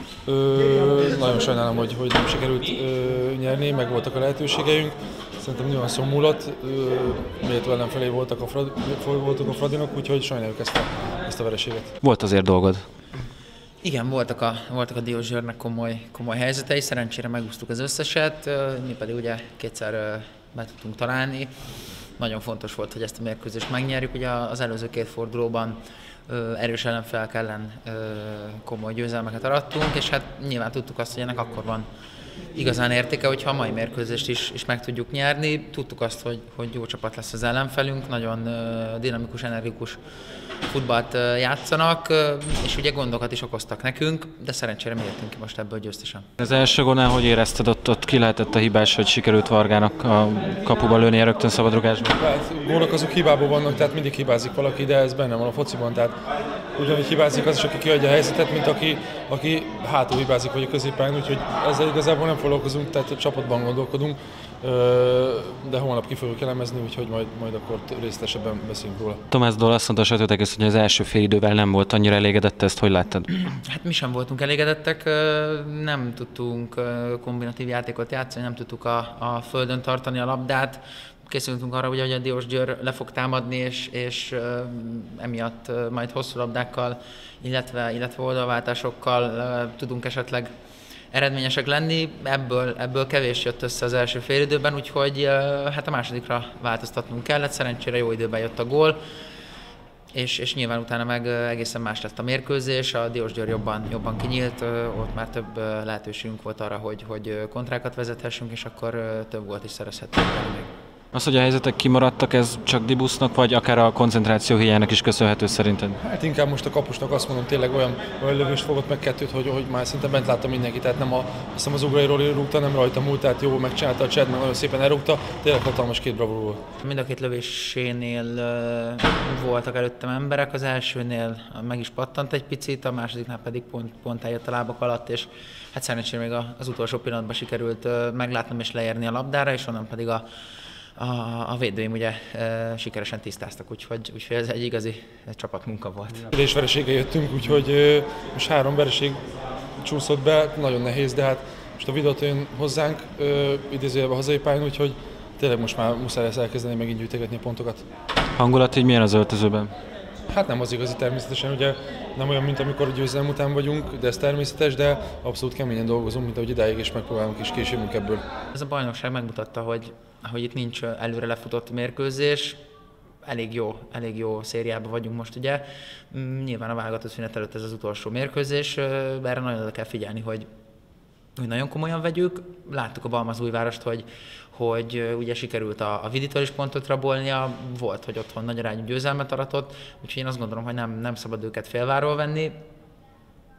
Ö, nagyon sajnálom, hogy, hogy nem sikerült ö, nyerni, meg voltak a lehetőségeink. Szerintem nyilván múlott, méltó ellenfelé voltak a, Fradi, voltak a Fradinak, úgyhogy sajnáljuk ezt a, ezt a vereséget. Volt azért dolgod? Igen, voltak a, voltak a Diózsőrnek komoly, komoly helyzetei, szerencsére megúsztuk az összeset, mi pedig ugye kétszer be tudtunk találni. Nagyon fontos volt, hogy ezt a mérkőzést megnyerjük. Ugye az előző két fordulóban erős ellenfelek ellen komoly győzelmeket arattunk, és hát nyilván tudtuk azt, hogy ennek akkor van igazán értéke, hogyha a mai mérkőzést is, is meg tudjuk nyerni. Tudtuk azt, hogy, hogy jó csapat lesz az ellenfelünk, nagyon dinamikus, energikus futballt játszanak, és ugye gondokat is okoztak nekünk, de szerencsére mi jöttünk ki most ebből győztesen. Az első gónál hogy érezted, ott, ott ki lehetett a hibás, hogy sikerült Vargának a kapuba lőni rögtön szabadrugásban? Hát gólok azok hibából vannak, tehát mindig hibázik valaki, de ez benne van a fociban, tehát ugyanúgy hibázik az is, aki kiadja a helyzetet, mint aki, aki hátul hibázik vagy a középen, úgyhogy ezzel igazából nem foglalkozunk, tehát a csapatban gondolkodunk, de holnap ki fogjuk elemezni, úgyhogy majd, majd akkor részletesebben beszélünk róla. Tomás Dól azt mondta a hogy az első fél idővel nem volt annyira elégedett, ezt hogy láttad? Hát mi sem voltunk elégedettek, nem tudtunk kombinatív játékot játszani, nem tudtuk a, a földön tartani a labdát, készültünk arra, hogy a Diós Győr le fog támadni, és, és emiatt majd hosszú labdákkal, illetve, illetve oldalváltásokkal tudunk esetleg eredményesek lenni. Ebből, ebből kevés jött össze az első félidőben, úgyhogy hát a másodikra változtatnunk kellett. Szerencsére jó időben jött a gól és, és nyilván utána meg egészen más lett a mérkőzés, a Diós Győr jobban, jobban kinyílt, ott már több lehetőségünk volt arra, hogy, hogy kontrákat vezethessünk, és akkor több volt is szerezhetünk még. Az, hogy a helyzetek kimaradtak, ez csak Dibusznak, vagy akár a koncentráció hiányának is köszönhető szerinted? Hát inkább most a kapusnak azt mondom, tényleg olyan, olyan lövést fogott meg kettőt, hogy, hogy már szinte bent látta mindenki, tehát nem a, azt hiszem az Ugrai rúgta, nem rajta múlt, tehát jó megcsinálta a Csed, meg nagyon szépen elrúgta, tényleg hatalmas két bravúr volt. Mind a két lövésénél uh, voltak előttem emberek, az elsőnél meg is pattant egy picit, a másodiknál pedig pont, pont eljött a lábak alatt, és hát szerencsére még az utolsó pillanatban sikerült uh, meglátnom és leérni a labdára, és onnan pedig a a, a védőim ugye e, sikeresen tisztáztak, úgyhogy, úgyhogy ez egy igazi csapatmunka volt. És veresége jöttünk, úgyhogy e, most három vereség csúszott be, nagyon nehéz, de hát most a videót jön hozzánk, e, idézőjelben a hazai pályán, úgyhogy tényleg most már muszáj lesz elkezdeni megint gyűjtegetni a pontokat. Hangulat így milyen az öltözőben? Hát nem az igazi természetesen, ugye nem olyan, mint amikor győzelem után vagyunk, de ez természetes, de abszolút keményen dolgozunk, mint ahogy idáig is megpróbálunk is későbbünk ebből. Ez a bajnokság megmutatta, hogy, hogy itt nincs előre lefutott mérkőzés, elég jó, elég jó szériában vagyunk most ugye. Mm, nyilván a válogatott szünet előtt ez az utolsó mérkőzés, erre nagyon oda kell figyelni, hogy hogy nagyon komolyan vegyük. Láttuk a Balmazújvárost, hogy, hogy ugye sikerült a, a Viditől is pontot rabolnia, volt, hogy otthon nagy arányú győzelmet aratott, úgyhogy én azt gondolom, hogy nem, nem szabad őket félváról venni,